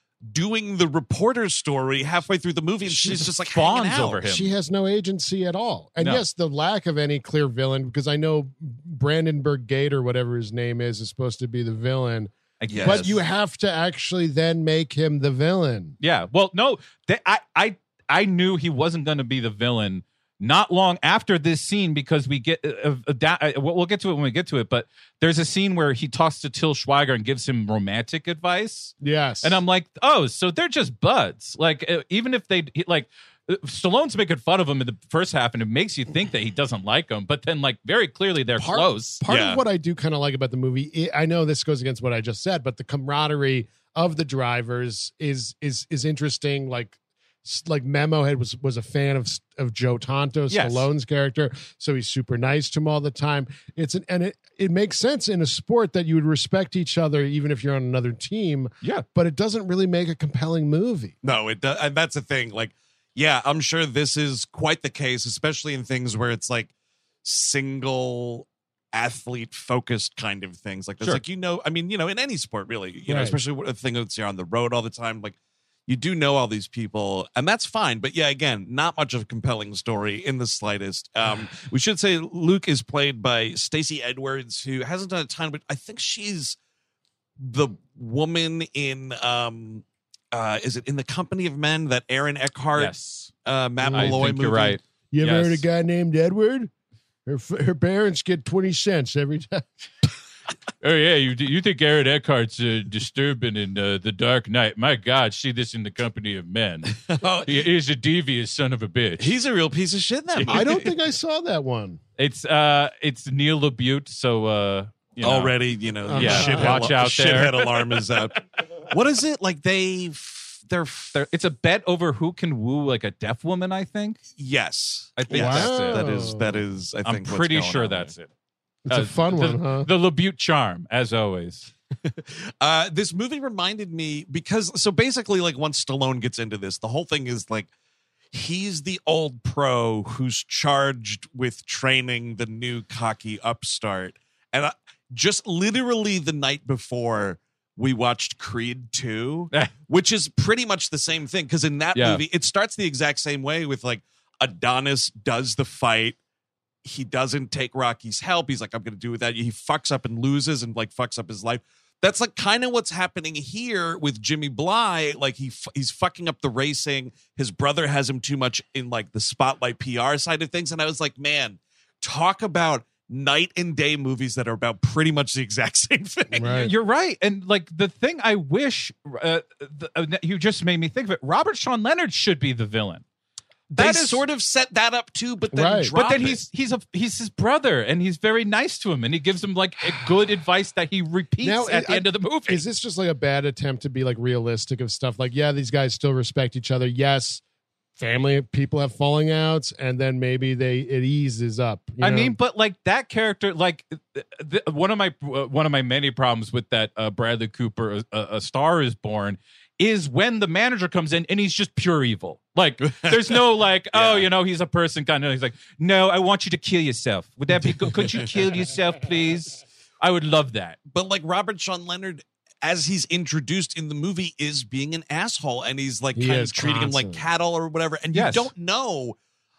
doing the reporter story halfway through the movie and She she's just just like fawns hanging out. over him. She has no agency at all. And No. yes, the lack of any clear villain, because I know Brandenburg Gate or whatever his name is, is supposed to be the villain. I guess. But you have to actually then make him the villain. Yeah. Well, no, they, I, I, I knew he wasn't going to be the villain. Not long after this scene, because we get uh, uh, da- uh, we'll we'll get to it when we get to it. But there's a scene where he talks to Till Schweiger and gives him romantic advice, Yes. and I'm like, oh, so they're just buds. Like uh, even if they he- like. uh, Stallone's making fun of him in the first half, and it makes you think that he doesn't like him. But then, like very clearly, they're Part- close. Part Yeah. of what I do kind of like about the movie, i I know this goes against what I just said, but the camaraderie of the drivers is is is interesting. Like s- like Memo Head was was a fan of s- of Joe Tonto, Yes. Stallone's character, so he's super nice to him all the time. It's an and it it makes sense in a sport that you would respect each other even if you're on another team. Yeah. but it doesn't really make a compelling movie. No, it does, and that's the thing. Like, yeah, I'm sure this is quite the case, especially in things where it's like single athlete focused kind of things. Like, there's Sure. like you know, I mean, you know, in any sport, really, you know, Right. especially with a thing that's you're on the road all the time, like. You do know all these people, and that's fine. But yeah, again, not much of a compelling story in the slightest. Um, we should say Luke is played by Stacey Edwards, who hasn't done a ton, but I think she's the woman in um uh is it in the company of men that Aaron Eckhart Yes, uh Matt I Malloy think movie? you're right. You ever Yes. heard a guy named Edward? Her, f- her parents get twenty cents every time. Oh yeah, you you think Aaron Eckhart's uh, disturbing in uh, the Dark Knight? My God, see this in the company of men. Oh, He is a devious son of a bitch. he's a real piece of shit that I don't think I saw that one. it's uh, it's Neil LaBute. So uh, you know. already, you know, the Yeah, shithead watch al- out there. shithead alarm is up. what is it? Like they f- they're, f- There- It's a bet over who can woo like a deaf woman. I think. yes. I think Yes. that's it. Wow. That is that is I think I'm what's pretty going sure on that's it. It's Uh, a fun the, one, huh? The LaBute charm, as always. Uh, this movie reminded me because so basically, like once Stallone gets into this, the whole thing is like he's the old pro who's charged with training the new cocky upstart, and I, just literally the night before we watched Creed 2, which is pretty much the same thing. Because in that Yeah. movie, it starts the exact same way with like Adonis does the fight. He doesn't take Rocky's help. He's like, I'm going to do that. He fucks up and loses and like fucks up his life. That's like kind of what's happening here with Jimmy Bly. Like he f- he's fucking up the racing. His brother has him too much in like the spotlight PR side of things. And I was like, man, talk about night and day movies that are about pretty much the exact same thing. Right. You're right. And like the thing I wish uh, the, uh, you just made me think of it. Robert Sean Leonard should be the villain. That That they is- sort of set that up too, but then Right. drop but then it. he's he's a he's his brother and he's very nice to him and he gives him like good advice that he repeats Now, at the I- end of the movie. Is this just like a bad attempt to be like realistic of stuff? Like, yeah, these guys still respect each other. Yes, family people have falling outs, and then maybe they it eases up. you I know? mean, but like that character, like th- th- one of my uh, one of my many problems with that uh, Bradley Cooper, uh, A Star Is Born, is when the manager comes in and he's just pure evil. Like there's no like, oh, you know, he's a person kind of. He's like, no, I want you to kill yourself. Would that be good? Could you kill yourself, please? I would love that. but like Robert Sean Leonard, as he's introduced in the movie, is being an asshole and he's like He kind is of treating him like constantly. cattle or whatever. And Yes. you don't know